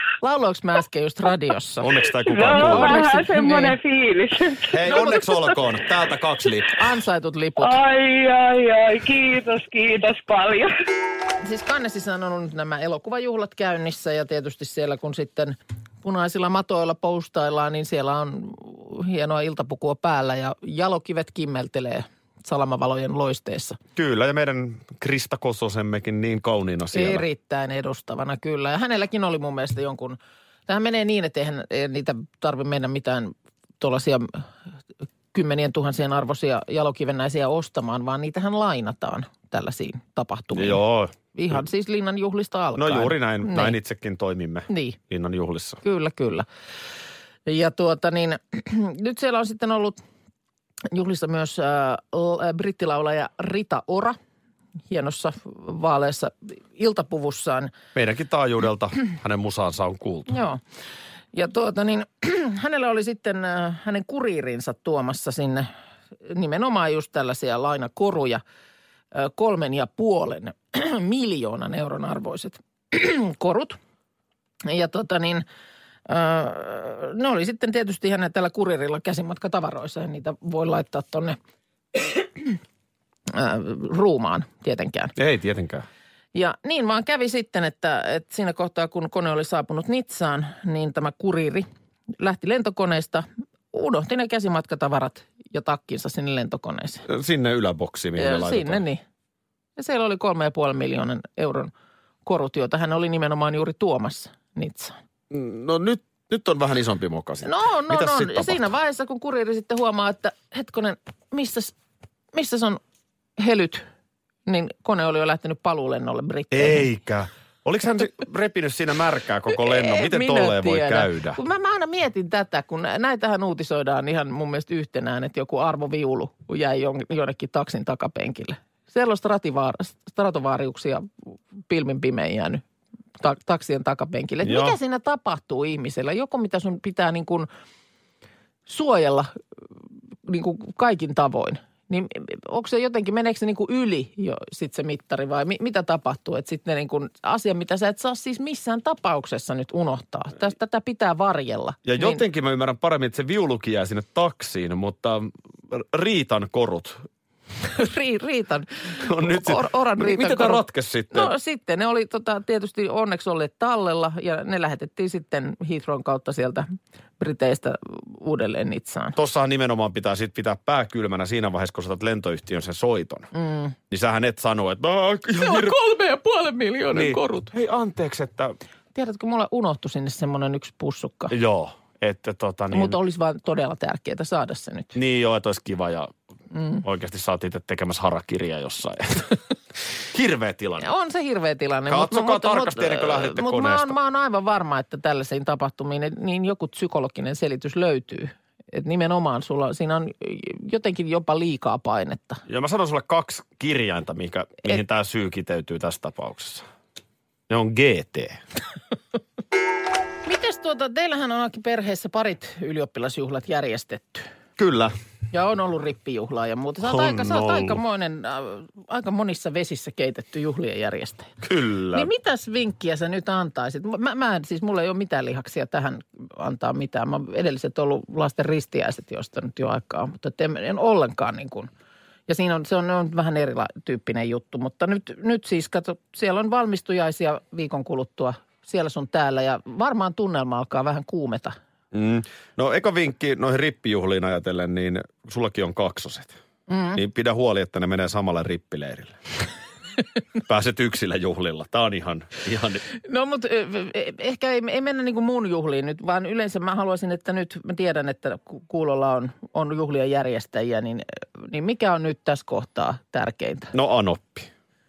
lauloinko mä äsken just radiossa. Onneksi tää No, kukaan on kuulee. onneksi- vähän semmoinen niin. fiilis. Hei, onneksi olkoon. Täältä kaksi lippua. Ansaitut liput. Ai, ai, ai, kiitos, kiitos paljon. Siis Kannesihan on nyt nämä elokuvajuhlat käynnissä ja tietysti siellä kun sitten punaisilla matoilla poustaillaan, niin siellä on hienoa iltapukua päällä ja jalokivet kimmeltelee salamavalojen loisteessa. Kyllä, ja meidän Krista Kososemmekin niin kauniina siellä. Erittäin edustavana kyllä. Ja hänelläkin oli mun mielestä jonkun, tähän menee niin, että eihän ei niitä tarvi mennä mitään tuollaisia kymmenien tuhansien arvoisia jalokivennäisiä ostamaan, vaan niitähän lainataan tällaisiin tapahtumiin. Joo, Ihan siis linnan juhlista no alkaen. juuri näin, Niin. näin itsekin toimimme Niin, Linnan juhlissa. kyllä, kyllä. Ja tuota niin, nyt siellä on sitten ollut juhlissa myös äh, l- äh, brittilaulaja Rita Ora hienossa vaaleessa iltapuvussaan. Meidänkin taajuudelta hänen musaansa on kuultu. Joo. Ja tuota niin, hänellä oli sitten äh, hänen kuriirinsa tuomassa sinne nimenomaan just tällaisia lainakoruja, äh, kolmen ja puolen miljoonan euron arvoiset korut. Ja tota niin, äh, ne oli sitten tietysti hänen tällä kuriirilla käsimatkatavaroissa ja niitä voi laittaa tonne äh, ruumaan tietenkään. Ei tietenkään. Ja niin vaan kävi sitten, että, että siinä kohtaa kun kone oli saapunut Nitsaan, niin tämä kuriri lähti lentokoneesta, unohti ne käsimatkatavarat ja takkinsa sinne lentokoneeseen. Sinne yläboksi, mihin me Ja laitetaan. sinne niin. Ja siellä oli kolme ja puolen miljoonan euron korut, joita hän oli nimenomaan juuri tuomassa Nitsaan. No nyt, nyt on vähän isompi moka sitten. No, no, Mitäs sit no. Ja tapahtuu? siinä vaiheessa, kun kuriri sitten huomaa, että hetkonen, missäs, missäs on helyt, niin kone oli jo lähtenyt paluulennolle Britteihin. Eikä. Oliko hän si- repinyt siinä märkää koko lennon? En Miten minä tolleen voi tiedä. käydä? Kun mä, mä aina mietin tätä, kun nä- näitähän uutisoidaan ihan mun mielestä yhtenään, että joku arvoviulu jäi jon- jonnekin taksin takapenkille. Siellä on strativaar- stratovaariuksia pilmin pimein jäänyt ta- taksien takapenkille. Et Joo. Mitä siinä tapahtuu ihmisellä? Joku, mitä sun pitää niin kuin suojella niin kuin kaikin tavoin. Niin onko se jotenkin, meneekö se niin kuin yli jo sit se mittari vai mi, mitä tapahtuu? Että sitten niin kuin asia, mitä sä et saa siis missään tapauksessa nyt unohtaa. Tästä, tätä pitää varjella. Ja Niin- jotenkin mä ymmärrän paremmin, että se viulukin jää sinne taksiin, mutta Riitan korut Ri, riitan. on No nyt sit- Or- oran riitan Miten tämä korut. ratkesi sitten? No sitten ne oli tota, tietysti onneksi olleet tallella ja ne lähetettiin sitten Heathrown kautta sieltä Briteistä uudelleen Nitsaan. Tossahan nimenomaan pitää sit pitää pää kylmänä siinä vaiheessa, kun sä otat lentoyhtiön sen soiton. Mm. Niin sähän et sano, että... "Mä oon ihan Siellä on vir- kolme ja puolen miljoonan niin. korut. Hei anteeksi, että... Tiedätkö, mulla unohtui sinne semmoinen yksi pussukka. Joo, että tota niin... Mutta olisi vaan todella tärkeää saada se nyt. Niin joo, että olisi kiva ja mm. oikeasti sä oot itse tekemässä harakirjaa jossain. Hirveä tilanne. On se hirveä tilanne. Katsokaa mut- mut- tarkasti, mut- ennen kuin lähdette mut mä koneesta. oon, mä oon aivan varma, että tällaisiin tapahtumiin niin- niin joku psykologinen selitys löytyy. Et nimenomaan sulla, siinä on jotenkin jopa liikaa painetta. Ja mä sanon sulle kaksi kirjainta, mikä, mihin tämä syy kiteytyy tässä tapauksessa. Ne on GT. Mites tuota, teillähän on Aki perheessä parit ylioppilasjuhlat järjestetty. Kyllä. Ja on ollut rippijuhlaa ja muuta. Sä oot, On aika, sä oot ollut. aikamoinen, äh, aika monissa vesissä keitetty juhlien järjestäjä. Kyllä. Niin mitäs vinkkiä sä nyt antaisit? Mä, mä en, siis mulla ei ole mitään lihaksia tähän antaa mitään. Mä oon edelliset ollut lasten ristiäiset, josta nyt jo aikaa, mutta et en, en ollenkaan niin kuin. Ja siinä on, se on, on vähän eri tyyppinen juttu, mutta nyt, nyt siis kato, siellä on valmistujaisia viikon kuluttua siellä sun täällä ja varmaan tunnelma alkaa vähän kuumeta. Mm. No eka vinkki noihin rippijuhliin ajatellen, niin sullakin on kaksoset. Mm. Niin pidä huoli, että ne menee samalle rippileirille. Pääset yksillä juhlilla. Tämä on ihan, ihan No mutta ehkä ei, ei mennä niin kuin mun juhliin nyt, vaan yleensä mä haluaisin, että nyt mä tiedän, että ku- kuulolla on, on juhlien järjestäjiä, niin, ö, niin mikä on nyt tässä kohtaa tärkeintä? No anoppi.